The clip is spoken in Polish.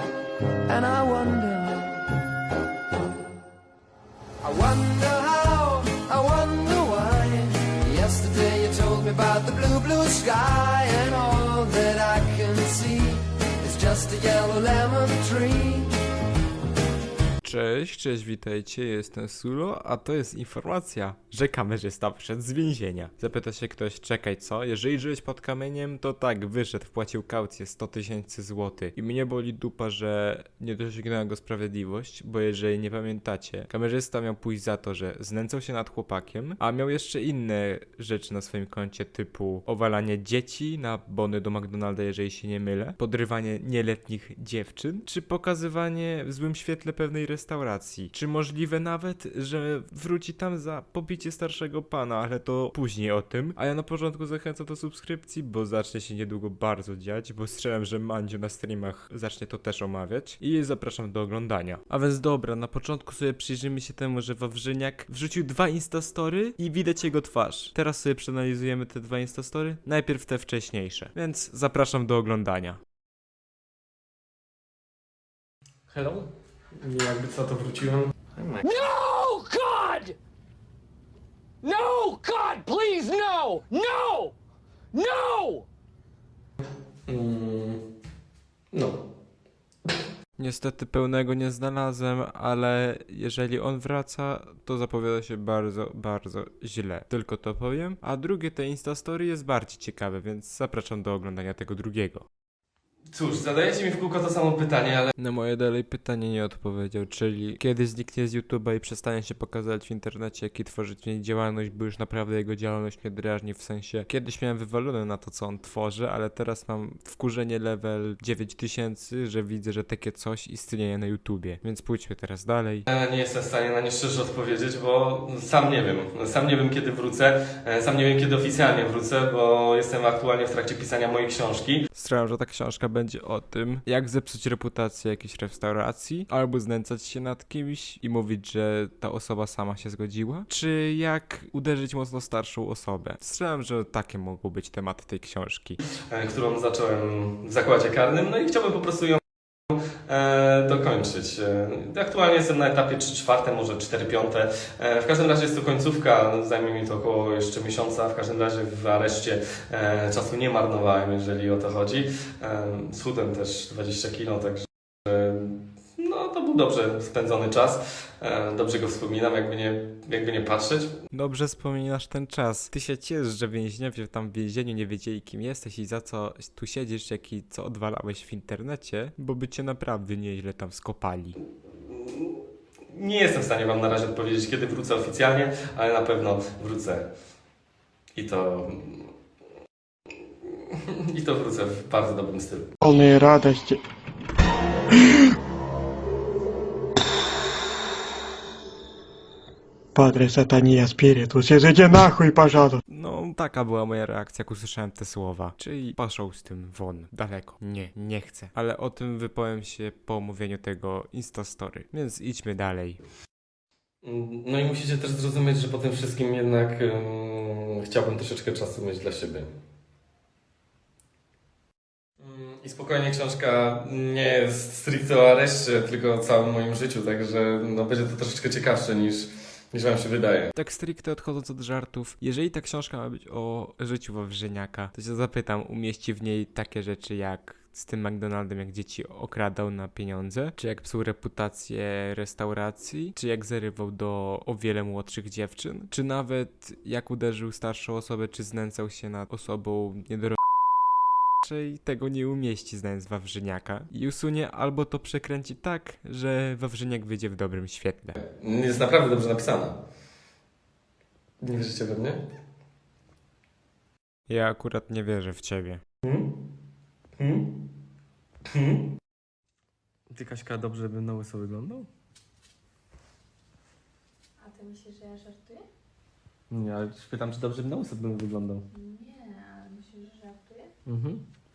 And I wonder, I wonder how, I wonder why. Yesterday you told me about the blue, blue sky, and all that I can see is just a yellow lemon tree. Cześć, cześć, witajcie, jestem Sulo, a to jest informacja, że kamerzysta wyszedł z więzienia. Zapyta się ktoś, czekaj co, jeżeli żyłeś pod kamieniem, to tak, wyszedł, wpłacił kaucję 100 tysięcy złotych. I mnie boli dupa, że nie dosięgnęła go sprawiedliwość, bo jeżeli nie pamiętacie, kamerzysta miał pójść za to, że znęcał się nad chłopakiem, a miał jeszcze inne rzeczy na swoim koncie, typu owalanie dzieci na bony do McDonalda, jeżeli się nie mylę, podrywanie nieletnich dziewczyn, czy pokazywanie w złym świetle pewnej restauracji, czy możliwe nawet, że wróci tam za pobicie starszego pana, ale to później o tym. A ja na początku zachęcam do subskrypcji, bo zacznie się niedługo bardzo dziać, bo strzelam, że Mandziu na streamach zacznie to też omawiać i zapraszam do oglądania. A więc dobra, na początku sobie przyjrzymy się temu, że Wawrzyniak wrzucił dwa instastory i widać jego twarz. Teraz sobie przeanalizujemy te dwa instastory, najpierw te wcześniejsze, więc zapraszam do oglądania. Hello? Nie jakby co to wróciłem. No, God! No, God, please, no! No! No! Mm, no. Niestety pełnego nie znalazłem, ale jeżeli on wraca, to zapowiada się bardzo, bardzo źle. Tylko to powiem. A drugie te Instastory jest bardziej ciekawe, więc zapraszam do oglądania tego drugiego. Cóż, zadajecie mi w kółko to samo pytanie, ale Na moje dalej pytanie nie odpowiedział, czyli kiedy zniknie z YouTube'a i przestanie się pokazywać w internecie, jak i tworzyć w niej działalność, bo już naprawdę jego działalność mnie drażni, w sensie kiedyś miałem wywalone na to, co on tworzy, ale teraz mam wkurzenie level 9000, że widzę, że takie coś istnieje na YouTubie, więc pójdźmy teraz dalej. nie jestem w stanie na nie szczerze odpowiedzieć, bo sam nie wiem. Sam nie wiem kiedy wrócę, e, sam nie wiem kiedy oficjalnie wrócę, bo jestem aktualnie w trakcie pisania mojej książki. Strzelam, że ta książka będzie o tym, jak zepsuć reputację jakiejś restauracji, albo znęcać się nad kimś i mówić, że ta osoba sama się zgodziła, czy jak uderzyć mocno starszą osobę. Strzelam, że takie mogą być tematy tej książki. e, którą zacząłem w zakładzie karnym, no i chciałbym po prostu ją dokończyć. E, aktualnie jestem na etapie 3 czwarte, może 4 piąte. E, w każdym razie jest to końcówka, zajmie mi to około jeszcze miesiąca. W każdym razie w areszcie e, czasu nie marnowałem, jeżeli o to chodzi. E, schudłem też 20 kilo, także to był dobrze spędzony czas. E, dobrze go wspominam, jakby nie, jakby nie patrzeć. Dobrze wspominasz ten czas. Ty się ciesz, że więźniowie tam w więzieniu nie wiedzieli, kim jesteś i za co tu siedzisz, jak i co odwalałeś w internecie, bo by cię naprawdę nieźle tam skopali. Nie jestem w stanie Wam na razie odpowiedzieć, kiedy wrócę oficjalnie, ale na pewno wrócę. I to i to wrócę w bardzo dobrym stylu. Polnej radości. Padre Satania Spiritus, jedzie na chuj parzado. No, taka była moja reakcja, jak usłyszałem te słowa. Czyli paszą z tym won, daleko. Nie, nie chcę. Ale o tym wypowiem się po omówieniu tego Instastory, więc idźmy dalej. No i musicie też zrozumieć, że po tym wszystkim jednak um, chciałbym troszeczkę czasu mieć dla siebie. I spokojnie książka nie jest stricte o areszcie, tylko o całym moim życiu, także no, będzie to troszeczkę ciekawsze niż niż Wam się wydaje. Tak stricte odchodząc od żartów, jeżeli ta książka ma być o życiu Wawrzyniaka, to się zapytam, umieści w niej takie rzeczy jak z tym McDonaldem, jak dzieci okradał na pieniądze, czy jak psuł reputację restauracji, czy jak zarywał do o wiele młodszych dziewczyn, czy nawet jak uderzył starszą osobę, czy znęcał się nad osobą niedorosłą. Raczej tego nie umieści znając Wawrzyniaka i usunie albo to przekręci tak, że Wawrzyniak wyjdzie w dobrym świetle. Jest naprawdę dobrze napisana. Nie wierzycie we mnie? Ja akurat nie wierzę w ciebie. Hmm? Hmm? Hmm? Ty Kaśka dobrze bym na łyso wyglądał? A ty myślisz, że ja żartuję? Nie, ale pytam, czy dobrze bym na łyso bym wyglądał. Nie, ale